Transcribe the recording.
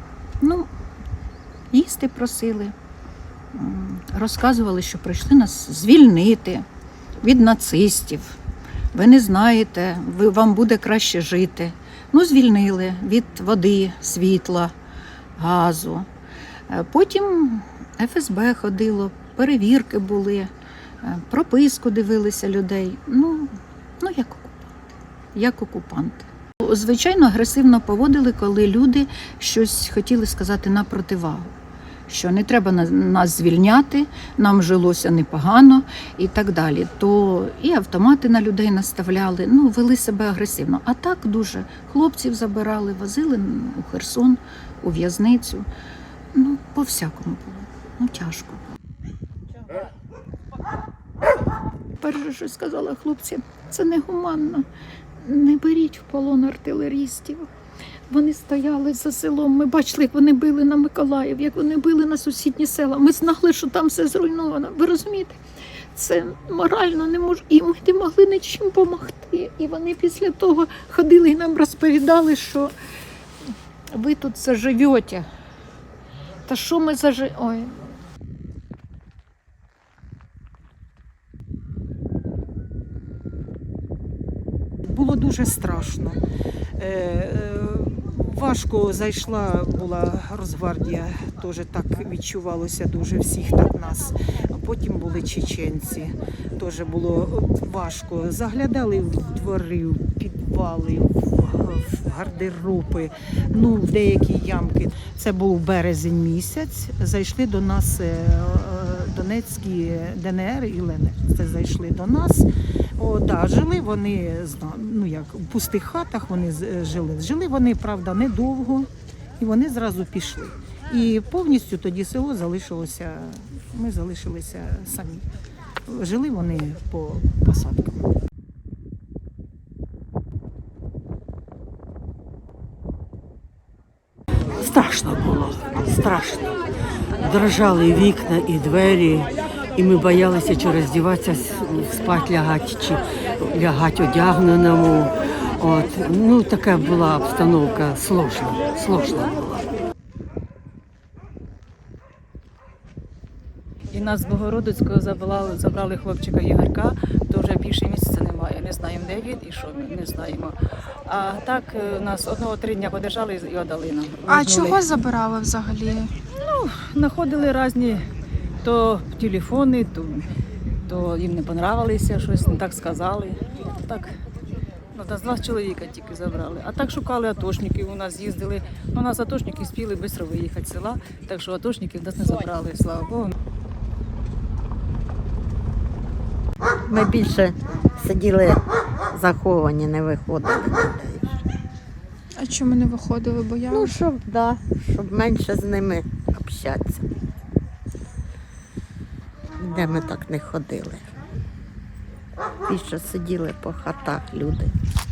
Ну, їсти просили, розказували, що прийшли нас звільнити від нацистів. Ви не знаєте, ви, вам буде краще жити. Ну, звільнили від води, світла, газу. Е, Потім ФСБ ходило, перевірки були, прописку дивилися людей. Ну, ну як окупанти. Як окупанти. Звичайно, агресивно поводили, коли люди щось хотіли сказати на противагу. Що не треба нас звільняти, нам жилося непогано і так далі. То і автомати на людей наставляли, ну вели себе агресивно. А так дуже хлопців забирали, возили у Херсон, у в'язницю. Ну, по-всякому було. Ну, тяжко. Перше, що сказала хлопці, це негуманно. Не беріть в полон артилерістів. Вони стояли за селом. Ми бачили, як вони били на Миколаїв, як вони били на сусідні села. Ми знали, що там все зруйновано. Ви розумієте? Це морально не мож... І ми не могли нічим допомогти. І вони після того ходили і нам розповідали, що ви тут заживете. Та що ми зажи... Ой. Було дуже страшно. Е, е, Важко зайшла була Росгвардія, теж так відчувалося дуже всіх так нас. Потім були чеченці, теж було важко. Заглядали в двори, в підвали, в, гардероби, ну, в деякі ямки. Це був березень місяць. Зайшли до нас е, Донецькі ДНР і ЛНР. Це зайшли до нас. О, да, жили вони ну як в пустих хатах вони е, жили. Жили вони, правда, недовго, і вони зразу пішли. І повністю тоді село залишилося. Ми залишилися самі. Жили вони по посадкам. Страшно було, страшно. Дрожали вікна і двері, і ми боялися чи роздіватися, спати лягати, чи лягати одягненому. От. Ну, така була обстановка сложна, сложна була. І нас з Богородицького забрали, забрали хлопчика Ігорка, то вже більше місяця немає. Не знаємо, де він і що він, не знаємо. А так е, нас одного три дня подержали і віддали нам. А чого забирали взагалі? Ну, Знаходили різні то телефони, то, то їм не понравилися, щось не так сказали. Так, ну, нас два чоловіка тільки забрали. А так шукали атошників, у нас їздили. Ну, у нас атошники спіли швидко виїхати з села, так що атошників нас не забрали, слава Богу. Ми більше сиділи заховані, не виходили. А чому не виходили? Ну, Боялися? щоб, да, щоб менше з ними общатися. Де ми так не ходили. Більше сиділи по хатах люди.